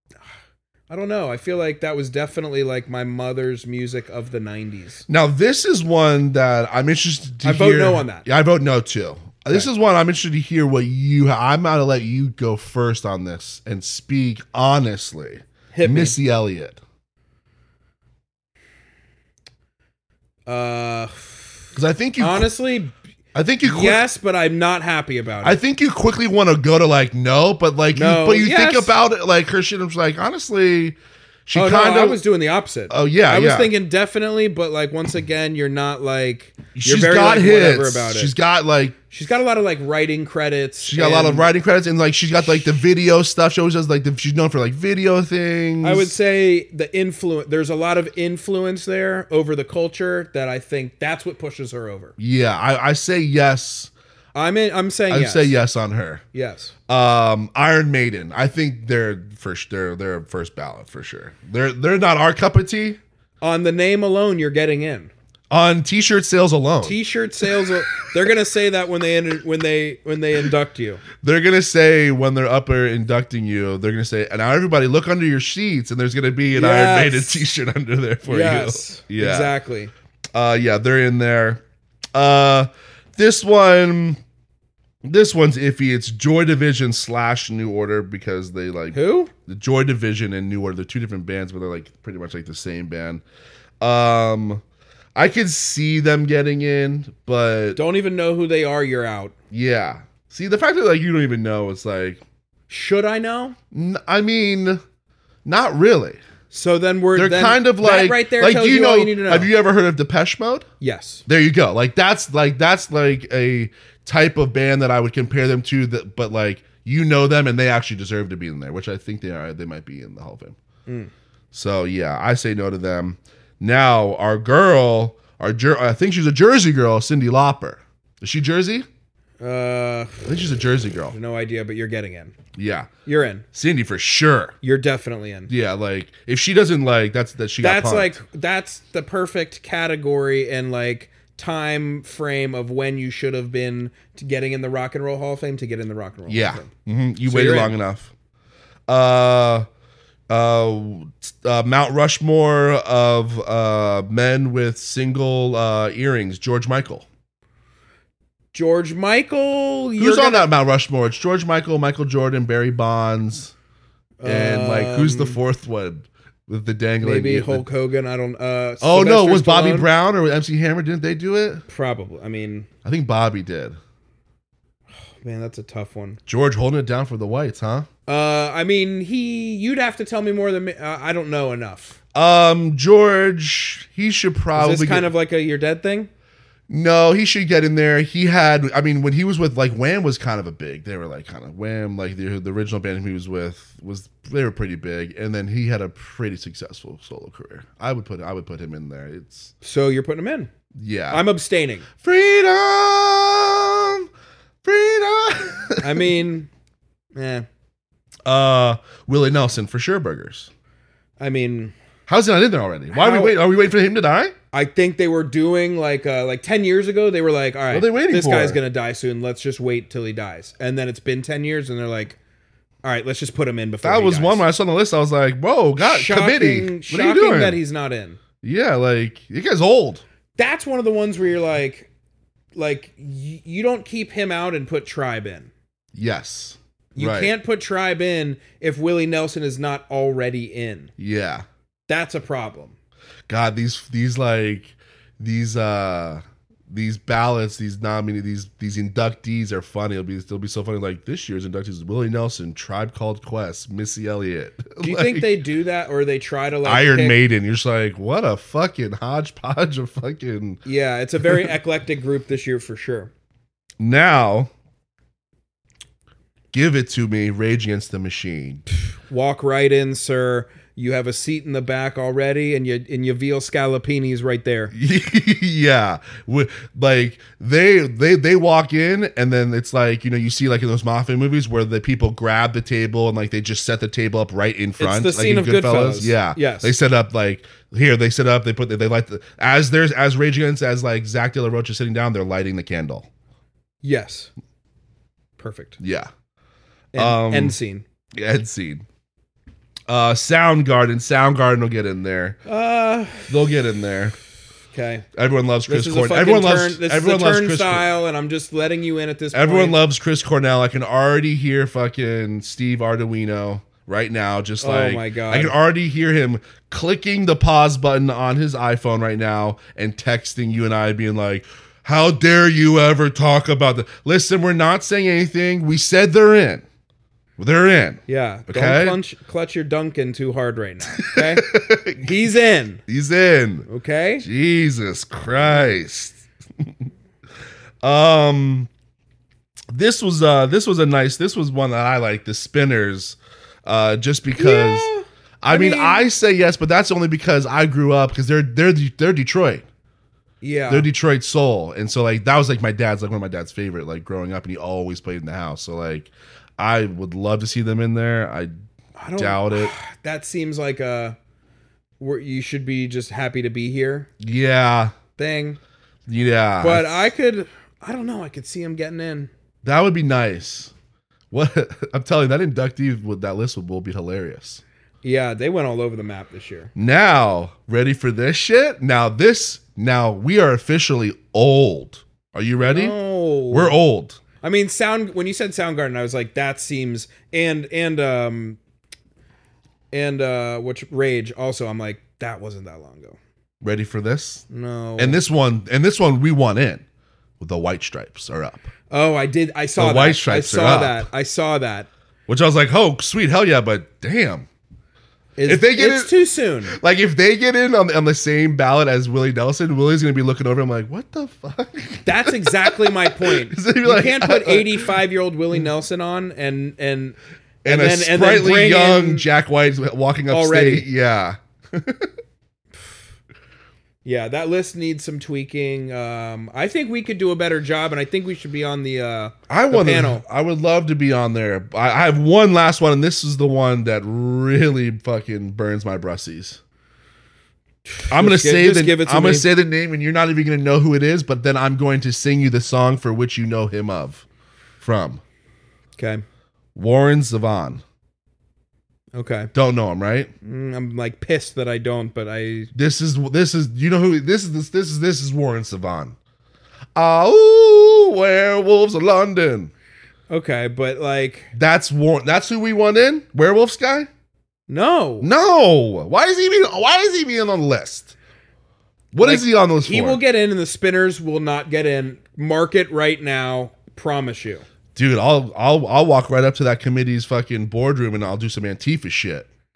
I don't know. I feel like that was definitely like my mother's music of the '90s. Now this is one that I'm interested to I vote hear- no on that. Yeah, I vote no too. This is one I'm interested to hear what you. I'm gonna let you go first on this and speak honestly. Hit me. Missy Elliott, Uh, because I think you. honestly, I think you. Quick, yes, but I'm not happy about it. I think you quickly want to go to like no, but like No, you, but you yes. think about it like her shit. I'm just like honestly, she oh, kind no, I of was doing the opposite. Oh, yeah, I was yeah. thinking definitely, but like once again, you're not like you're She's very got like, hits. whatever about it. She's got like she's got a lot of like writing credits. She got a lot of and- writing credits and like she's got like the video stuff. She always does like the, she's known for like video things. I would say the influence. There's a lot of influence there over the culture that I think that's what pushes her over. yeah, I, I say yes. I'm in. I'm saying. I would yes. say yes on her. Yes. Um, Iron Maiden. I think they're first. They're they're first ballot for sure. They're they're not our cup of tea On the name alone, you're getting in. on t-shirt sales alone. T-shirt sales. will- they're gonna say that when they in- when they when they induct you. they're gonna say when they're up or inducting you, they're gonna say, and now everybody look under your sheets, and there's gonna be an Iron Yes. Maiden t-shirt under there for yes. you. Yeah, Exactly. Uh, yeah, they're in there. Uh, this one, this one's iffy. It's Joy Division slash New Order because they like Who? the Joy Division and New Order. They're two different bands, but they're like pretty much like the same band. Um, I could see them getting in, but Don't even know who they are. You're out. yeah. See, the fact that like you don't even know, it's like, Should I know? n- I mean, not really. So then we're They're then- kind of that like right there. Like tells you, you, know, all you need to know. have you ever heard of Depeche Mode? yes. There you go. Like that's like that's like a type of band that I would compare them to. That but like you know them and they actually deserve to be in there, which I think they are. They might be in the Hall of Fame. Mm. So yeah, I say no to them. Now our girl, our Jer- I think she's a Jersey girl, Cindy Lauper. Is she Jersey? Uh, I think she's a Jersey girl. no idea. But you're getting in. Yeah, You're in. Cindy for sure. You're definitely in. Yeah, like if she doesn't like that's that she. that's got punked. like that's the perfect category and like time frame of when you should have been to getting in the Rock and Roll Hall of Fame to get in the Rock and Roll. Yeah, Hall of Fame. hmm you So waited you're in. long enough. Uh, uh, uh, Mount Rushmore of uh, men with single uh, earrings. George Michael. George Michael. Who's on that Mount Rushmore? It's George Michael, Michael Jordan, Barry Bonds, and like who's the Um, fourth one with the dangling? Maybe the- Hulk Hogan. I don't. uh Oh no, Sylvester was Bobby Stallone? Brown or MC Hammer? Didn't they do it? Probably. I mean, I think Bobby did. man, that's a tough one. George holding it down for the whites, huh? Uh, I mean, he. You'd have to tell me more than me. Uh, I don't know enough. Um, George, he should Is probably this get- kind of like a you're dead thing? No, he should get in there. He had, I mean, when he was with like Wham was kind of a big. They were like kind of Wham, like the, the original band he was with was they were pretty big, and then he had a pretty successful solo career. I would put I would put him in there. It's So you're putting him in. yeah, I'm abstaining. freedom, freedom. I mean, eh. uh, Willie Nelson for sure. Burgers. I mean, How's he not in there already? Why are we How- wait? Are we waiting for him to die? I think they were doing like uh, like ten years ago. They were like, all right, What are they waiting this for? guy's gonna die soon. Let's just wait till he dies. And then it's been ten years, and they're like, all right, let's just put him in before. That he was dies. one when I saw on the list. I was like, whoa, God, Shocking- committee. What shocking are you doing? that he's not in. yeah, like you guys old. That's one of the ones where you're like, like y- you don't keep him out and put Tribe in. Yes. You Right. can't put Tribe in if Willie Nelson is not already in. Yeah. That's a problem. God, these these like these uh these ballots, these nominee, these these inductees are funny. It'll be it'll be so funny. Like this year's inductees: is Willie Nelson, Tribe Called Quest, Missy Elliott. Do you Like, think they do that, or they try to like Iron pick- Maiden? You're just like, what a fucking hodgepodge of fucking. Yeah, it's a very eclectic group this year for sure. Now, give it to me, Rage Against the Machine. Walk right in, sir. You have a seat in the back already, and you and your veal scallopini's right there. yeah, Wi- like they they they walk in and then it's like you know you see like in those mafia movies where the people grab the table and like they just set the table up right in front. the like scene in of Goodfellas. Yeah, Yes. They set up like here they set up they put they light the as there's as Rage Against as like Zach De La Rocha sitting down they're lighting the candle. Yes, perfect. Yeah, End, Um, end scene. Ed scene. Uh, Soundgarden. Soundgarden will get in there. Uh, They'll get in there. okay. Everyone loves Chris This is a Cornell. fucking Everyone turn. loves. this everyone is a loves Chris. Corn- turnstile, and I'm just letting you in at this. Everyone point. loves Chris Cornell. I can already hear fucking Steve Arduino right now. Just Oh like my God. I can already hear him clicking the pause button on his iPhone right now and texting you and I, being like, "How dare you ever talk about the? Listen, we're not saying anything. We said they're in. They're in. Yeah. Okay? Don't clutch, clutch your Duncan too hard right now. Okay. He's in. He's in. Okay. Jesus Christ. um this was uh this was a nice this was one that I like the spinners uh just because Yeah, I, mean, mean- I say yes but that's only because I grew up cuz they're they're De- they're Detroit. Yeah. They're Detroit soul and so like that was like my dad's like one of my dad's favorite like growing up and he always played in the house. So like I would love to see them in there. I I don't- doubt it. That seems like a where you should be just happy to be here Yeah. thing. Yeah. But I could. I don't know. I could see him getting in. That would be nice. What I'm telling you, that inductee with that list will, will be hilarious. Yeah, they went all over the map this year. Now, ready for this shit? Now this now we are officially old. Are you ready? Oh, Hmm. We're old. I mean, sound. When you said Soundgarden, I was like, that seems and and um and uh which Rage also. I'm like, that wasn't that long ago. Ready for this? No. And this one and this one we want in. The white stripes are up. oh, I did. I The saw that. White I Stripes are saw up. that. I saw that. Which I was like, oh, sweet, hell yeah, but damn. It's, If they get it's it- too soon. Like if they get in on, on the same ballot as Willie Nelson, Willie's gonna be looking over. I'm like, what the fuck? That's exactly my point. So you're you like, can't put uh, uh. 85 year old Willie Nelson on and and And, a then- and then sprightly bring young in- Jack White's walking up Already. stage. Yeah. yeah, that list needs some tweaking. Um, I think we could do a better job, and I think we should be on the. Uh, I the want panel. to. I would love to be on there. I, I have one last one, and this is the one that really fucking burns my brussies. I'm gonna Just gi- say just the, give it to I'm gonna me. say the name, and you're not even gonna know who it is. But then I'm going to sing you the song for which you know him of, from Okay, Warren Zevon. okay. Don't know him, right? Mm, I'm like pissed that I don't, but I. This is this is you know who this is this this is this is Warren Zevon. Ah, ooh, werewolves of London. Okay, but like That's Warren. That's who we want in. Werewolves guy. no, No. Why is he being why is he being on the list? What is Like, he on those for? he will get in, and the spinners will not get in. Mark it right now. Promise you. Dude, I'll I'll I'll walk right up to that committee's fucking boardroom and I'll do some Antifa shit.